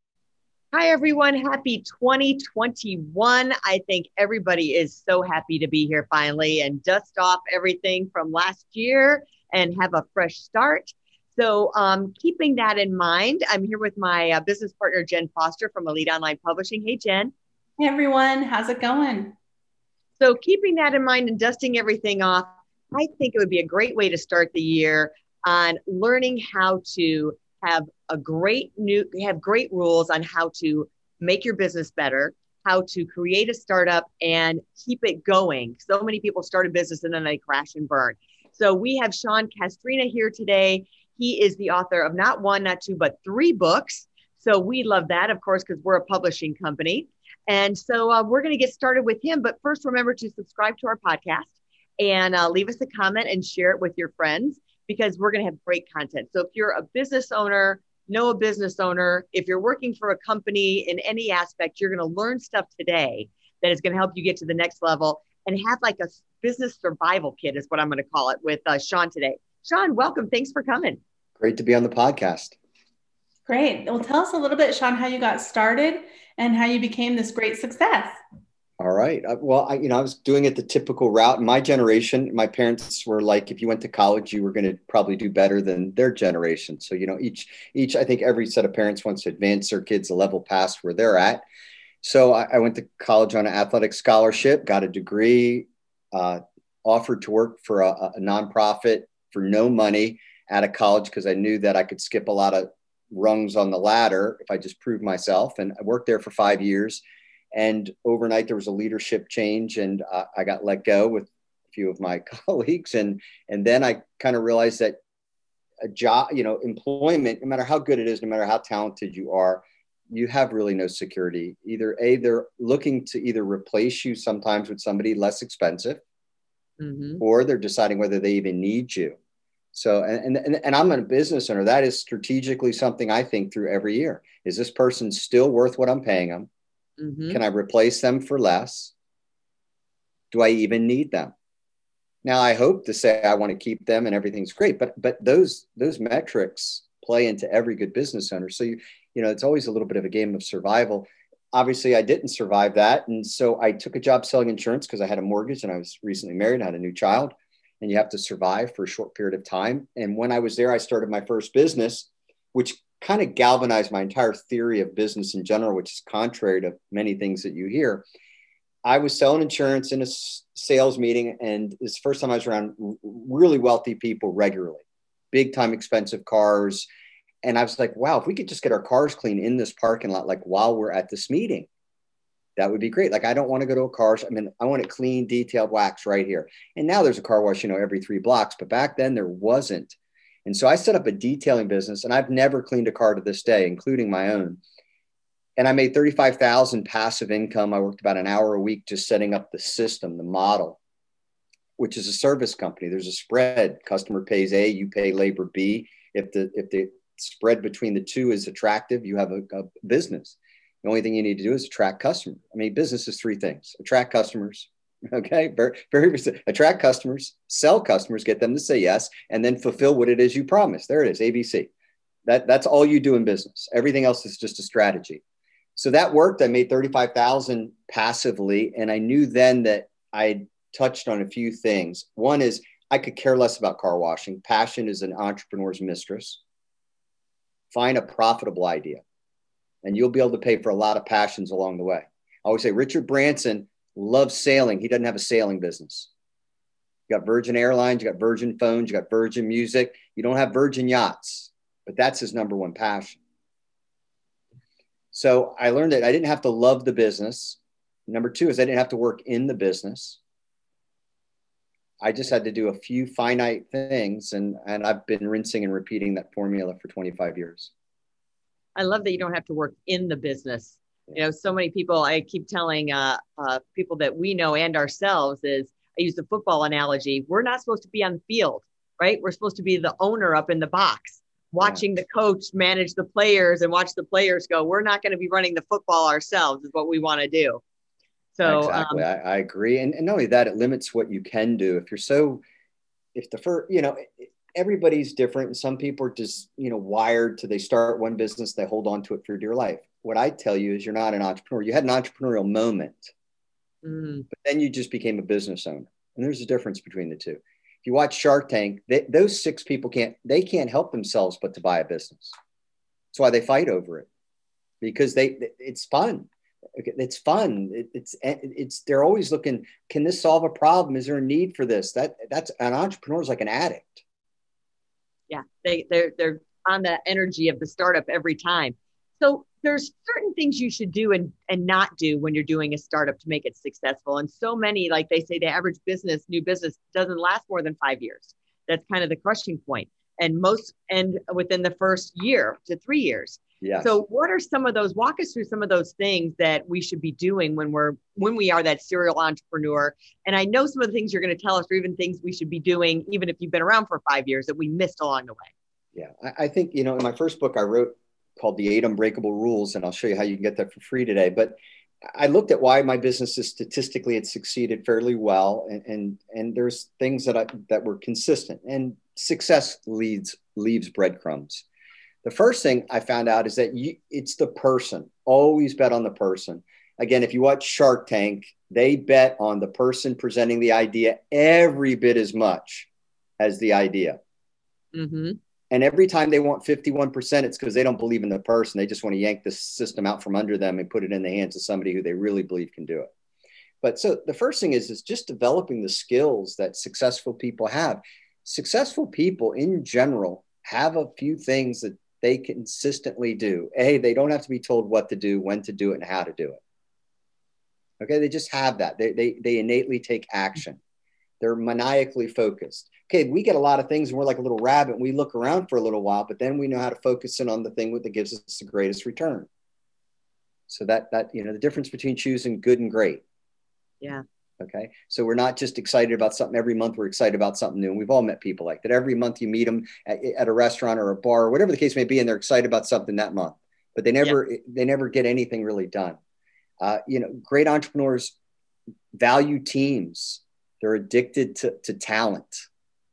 Hi, everyone. Happy 2021. I think everybody is so happy to be here finally and dust off everything from last year and have a fresh start. So, um, keeping that in mind, I'm here with my uh, business partner, Jen Foster from Elite Online Publishing. Hey, Jen. Hey, everyone. How's it going? So, keeping that in mind and dusting everything off, I think it would be a great way to start the year on learning how to have a great new have great rules on how to make your business better how to create a startup and keep it going. So many people start a business and then they crash and burn. So we have sean castrina here today. He is the author of not one not two but three books. So we love that of course because we're a publishing company. And so uh, we're going to get started with him but first remember to subscribe to our podcast and uh, leave us a comment and share it with your friends because we're going to have great content. So if you're a business owner, know a business owner, if you're working for a company in any aspect, you're going to learn stuff today that is going to help you get to the next level and have like a business survival kit is what I'm going to call it with uh, Sean today. Sean, welcome. Thanks for coming. Great to be on the podcast. Great. Well, tell us a little bit, Sean, how you got started and how you became this great success. All right. Uh, well, I, you know, I was doing it the typical route. My generation, my parents were like, if you went to college, you were going to probably do better than their generation. So, you know, each, each, I think every set of parents wants to advance their kids a level past where they're at. So I, I went to college on an athletic scholarship, got a degree, uh, offered to work for a, a nonprofit for no money out of college because I knew that I could skip a lot of rungs on the ladder if I just proved myself. And I worked there for five years and overnight, there was a leadership change, and uh, I got let go with a few of my colleagues. And and then I kind of realized that a job, you know, employment, no matter how good it is, no matter how talented you are, you have really no security. Either a they're looking to either replace you sometimes with somebody less expensive, mm-hmm. or they're deciding whether they even need you. So, and, and, and I'm a business owner. That is strategically something I think through every year. Is this person still worth what I'm paying them? Mm-hmm. Can I replace them for less? Do I even need them? Now I hope to say I want to keep them and everything's great, but but those those metrics play into every good business owner. So you you know it's always a little bit of a game of survival. Obviously, I didn't survive that, and so I took a job selling insurance because I had a mortgage and I was recently married, and had a new child, and you have to survive for a short period of time. And when I was there, I started my first business, which kind of galvanized my entire theory of business in general, which is contrary to many things that you hear. I was selling insurance in a sales meeting, and it's the first time I was around really wealthy people regularly, big time expensive cars. And I was like, wow, if we could just get our cars clean in this parking lot, like while we're at this meeting, that would be great. Like, I don't want to go to a car. I mean, I want it clean, detailed wax right here. And now there's a car wash, you know, every three blocks. But back then there wasn't. And so I set up a detailing business and I've never cleaned a car to this day, including my own. And I made 35,000 passive income. I worked about an hour a week just setting up the system, the model, which is a service company. There's a spread. Customer pays A, you pay labor B. If the if the spread between the two is attractive, you have a, a business. The only thing you need to do is attract customers. I mean, business is three things: attract customers, Okay, very, very attract customers, sell customers, get them to say yes, and then fulfill what it is you promised. There it is, ABC. That that's all you do in business. Everything else is just a strategy. So that worked. I made thirty-five thousand passively, and I knew then that I touched on a few things. One is I could care less about car washing. Passion is an entrepreneur's mistress. Find a profitable idea, and you'll be able to pay for a lot of passions along the way. I always say Richard Branson loves sailing. He doesn't have a sailing business. You got Virgin Airlines, you got Virgin Phones, you got Virgin Music. You don't have Virgin Yachts, but that's his number one passion. So I learned that I didn't have to love the business. Number two is I didn't have to work in the business. I just had to do a few finite things, and, and I've been rinsing and repeating that formula for 25 years. I love that you don't have to work in the business. You know, so many people, I keep telling uh, uh, people that we know and ourselves is I use the football analogy. We're not supposed to be on the field, right? We're supposed to be the owner up in the box, watching yeah. the coach manage the players and watch the players go. We're not going to be running the football ourselves, is what we want to do. So exactly, um, I, I, agree, and, and not only that, it limits what you can do. If you're so, if the first, you know, everybody's different, and some people are just, you know, wired to they start one business, they hold on to it for dear life. What I tell you is, you're not an entrepreneur. You had an entrepreneurial moment, mm. but then you just became a business owner, and there's a difference between the two. If you watch Shark Tank, they, those six people can't they can't help themselves but to buy a business. That's why they fight over it. Because they it's fun. It's fun. It, it's it's they're always looking can this solve a problem? Is there a need for this? That that's an entrepreneur is like an addict. Yeah they they're they're on the energy of the startup every time so there's certain things you should do and and not do when you're doing a startup to make it successful and so many like they say the average business new business doesn't last more than five years that's kind of the crushing point. and most end within the first year to three years yeah. So what are some of those walk us through some of those things that we should be doing when we're when we are that serial entrepreneur? And I know some of the things you're going to tell us or even things we should be doing even if you've been around for 5 years that we missed along the way. Yeah. I, I think, you know, in my first book I wrote called The Eight Unbreakable Rules and I'll show you how you can get that for free today, but I looked at why my businesses statistically had succeeded fairly well, and and, and there's things that I, that were consistent, and success leads leaves breadcrumbs. The first thing I found out is that you, it's the person. Always bet on the person. Again, if you watch Shark Tank, they bet on the person presenting the idea every bit as much as the idea. Mm-hmm. And every time they want 51%, it's because they don't believe in the person. They just want to yank the system out from under them and put it in the hands of somebody who they really believe can do it. But so the first thing is, is just developing the skills that successful people have. Successful people in general have a few things that they consistently do. A, they don't have to be told what to do, when to do it, and how to do it. Okay, they just have that. They, they, they innately take action. They're maniacally focused. Okay, we get a lot of things and we're like a little rabbit and we look around for a little while, but then we know how to focus in on the thing that gives us the greatest return. So that that you know the difference between choosing good and great. Yeah. Okay. So we're not just excited about something every month. We're excited about something new. And we've all met people like that. Every month you meet them at, at a restaurant or a bar or whatever the case may be, and they're excited about something that month, but they never, yeah. they never get anything really done. Uh, you know, great entrepreneurs value teams. They're addicted to, to talent.